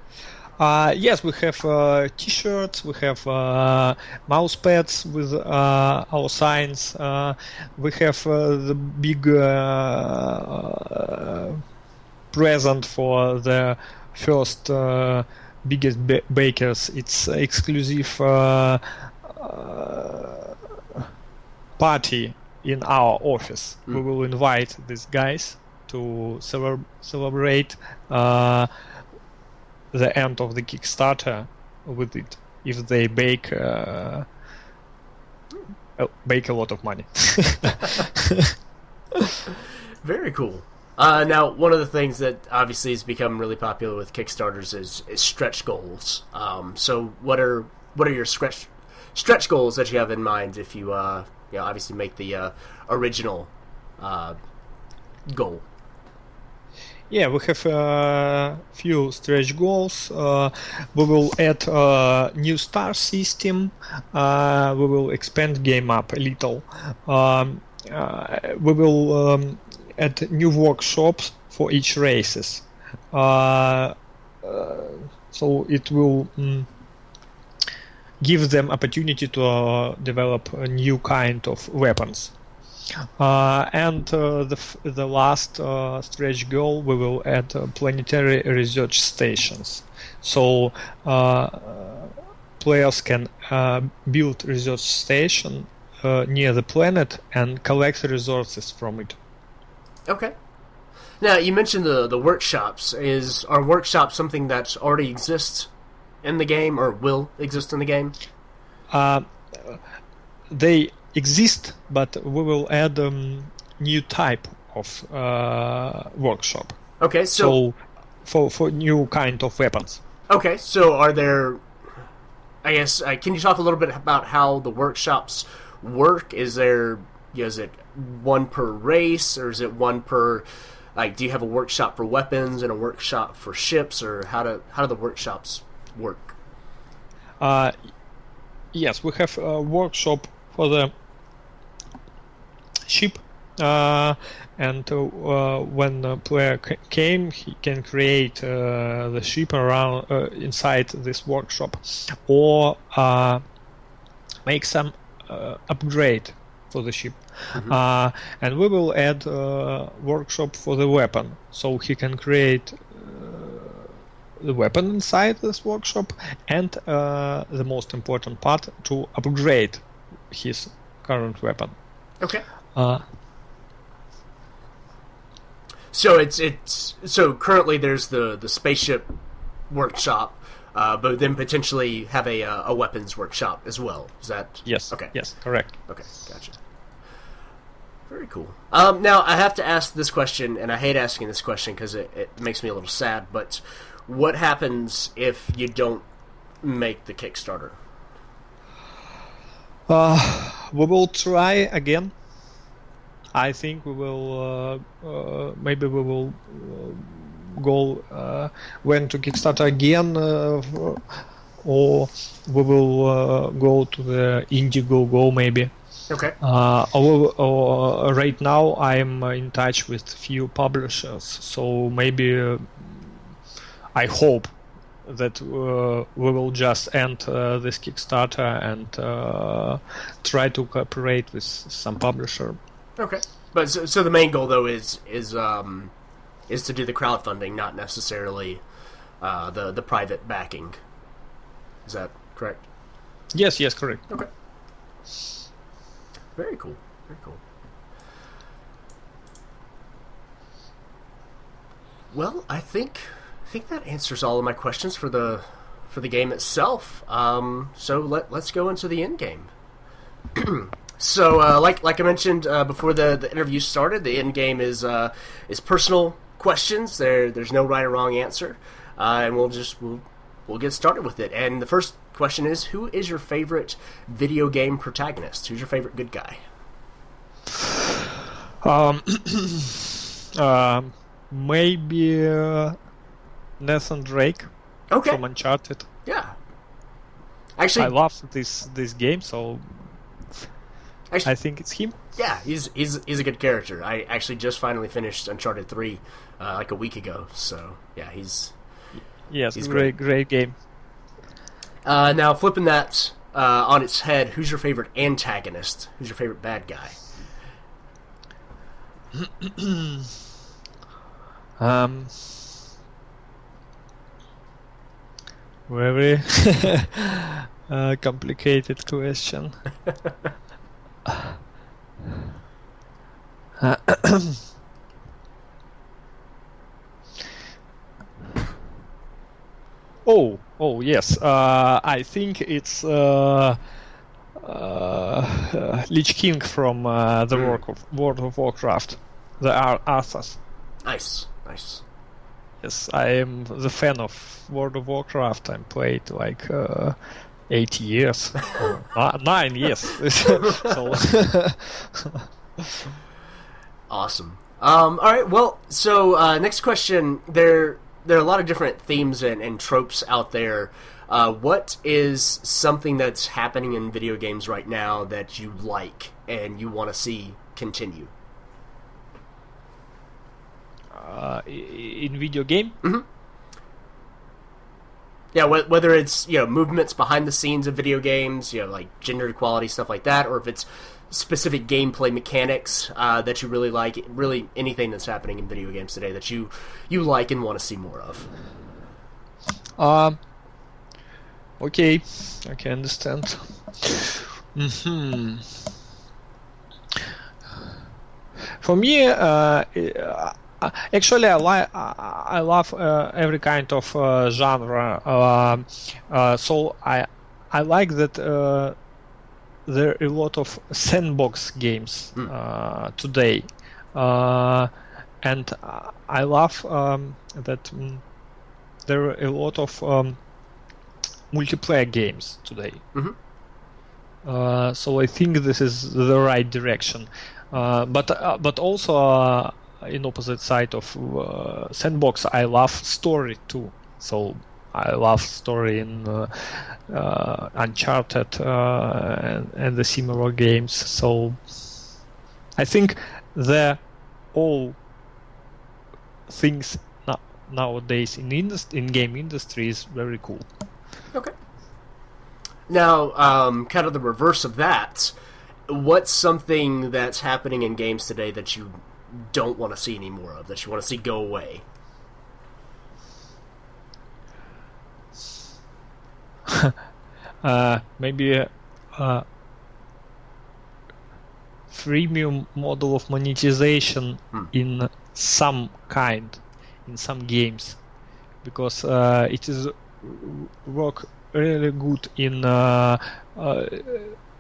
Uh, yes, we have uh, T-shirts, we have uh, mouse pads with uh, our signs. Uh, we have uh, the big uh, present for the first biggest ba- bakers. It's exclusive party in our office. We will invite these guys to celeb- celebrate. Uh, the end of the Kickstarter with it if they bake uh, uh, bake a lot of money. Very cool. Uh, now, one of the things that obviously has become really popular with Kickstarters is, is stretch goals. Um, so, what are what are your stretch stretch goals that you have in mind if you, uh, you know, obviously make the uh, original uh, goal? yeah, we have a few stretch goals. Uh, we will add a new star system. Uh, we will expand game up a little. Um, uh, we will um, add new workshops for each races. Uh, uh, so it will mm, give them opportunity to uh, develop a new kind of weapons. Uh, and uh, the f- the last uh, stretch goal we will add uh, planetary research stations, so uh, players can build research station near the planet and collect resources from it. Okay. Now, you mentioned the the workshops. Is are workshops something that already exists in the game or will exist in the game? Uh, they exist, but we will add a um, new type of uh, workshop. Okay, so, So for for new kind of weapons. okay, so are there? I guess uh, can you talk a little bit about how the workshops work? Is there is it one per race or is it one per? Like, do you have a workshop for weapons and a workshop for ships, or how do how do the workshops work? Uh, yes, we have a workshop for the ship, uh, and uh, when the player c- came, he can create uh, the ship around uh, inside this workshop, or uh, make some uh, upgrade for the ship. Uh, and we will add uh, workshop for the weapon, so he can create the weapon inside this workshop, and uh, the most important part to upgrade his current weapon. Okay. Uh, So it's it's so currently there's the the spaceship workshop, uh, but then potentially have a uh, a weapons workshop as well. Is that yes. Okay. Yes. Correct. Okay, gotcha. Very cool. Um, now I have to ask this question, and I hate asking this question because it, it makes me a little sad. But what happens if you don't make the Kickstarter? Uh, we will try again. I think we will. Uh, uh, maybe we will uh, go uh, when to Kickstarter again, uh, or we will uh, go to the Indiegogo maybe. Okay. Uh, or, or right now I'm in touch with few publishers, so maybe I hope that uh, we will just end uh, this Kickstarter and uh, try to cooperate with some publisher. Okay. But so, so the main goal though is is um is to do the crowdfunding, not necessarily uh, the the private backing. Is that correct? Yes, yes, correct. Okay. Very cool. Very cool. Well, I think think that answers all of my questions for the for the game itself. Um, so let let's go into the end game. so, uh, like like I mentioned uh, before the, the interview started, the end game is uh, is personal questions. There there's no right or wrong answer, uh, and we'll just we'll we'll get started with it. And the first question is Who is your favorite video game protagonist? Who's your favorite good guy? Um, um maybe uh, Nathan Drake Okay. from Uncharted. Yeah. Actually, I love this this game, so actually I think it's him. yeah, he's he's he's a good character. I actually just finally finished Uncharted three uh, like a week ago. So yeah, he's Yes, He's great, great game. uh, now flipping that uh, on its head. Who's your favorite antagonist? Who's your favorite bad guy? Um, very uh, complicated question. oh, oh yes. Uh, I think it's uh, uh, Lich King from uh, the work of World of Warcraft, the Ar- Arthas. Nice, nice. Yes, I am the fan of World of Warcraft. I played like uh, eight years, nine years. so Awesome. Um, all right. Well, so uh, next question. There, there are a lot of different themes and, and tropes out there. Uh, what is something that's happening in video games right now that you like and you want to see continue? Uh, in video game, Yeah, wh- whether it's you know movements behind the scenes of video games, you know like gender equality stuff like that, or if it's specific gameplay mechanics uh, that you really like, really anything that's happening in video games today that you you like and want to see more of. um, okay, I can understand. Hmm. For me, uh, uh, actually, I like I love uh, every kind of uh, genre. Um uh, so I I like that uh, there are a lot of sandbox games uh, today, uh, and I love um, that mm, there are a lot of um, multiplayer games today. Mhm. Uh, so I think this is the right direction. Uh, but uh, but also uh, in opposite side of uh, sandbox, I love story too. So I love story in uh, uh, Uncharted uh, and, and the similar games. So I think the all things no- nowadays in indus- in game industry is very cool. Okay. Now, um, kind of the reverse of that. What's something that's happening in games today that you don't want to see any more of? That you want to see go away? uh, maybe a uh, freemium model of monetization in some kind in some games because uh, it is work really good in uh, uh,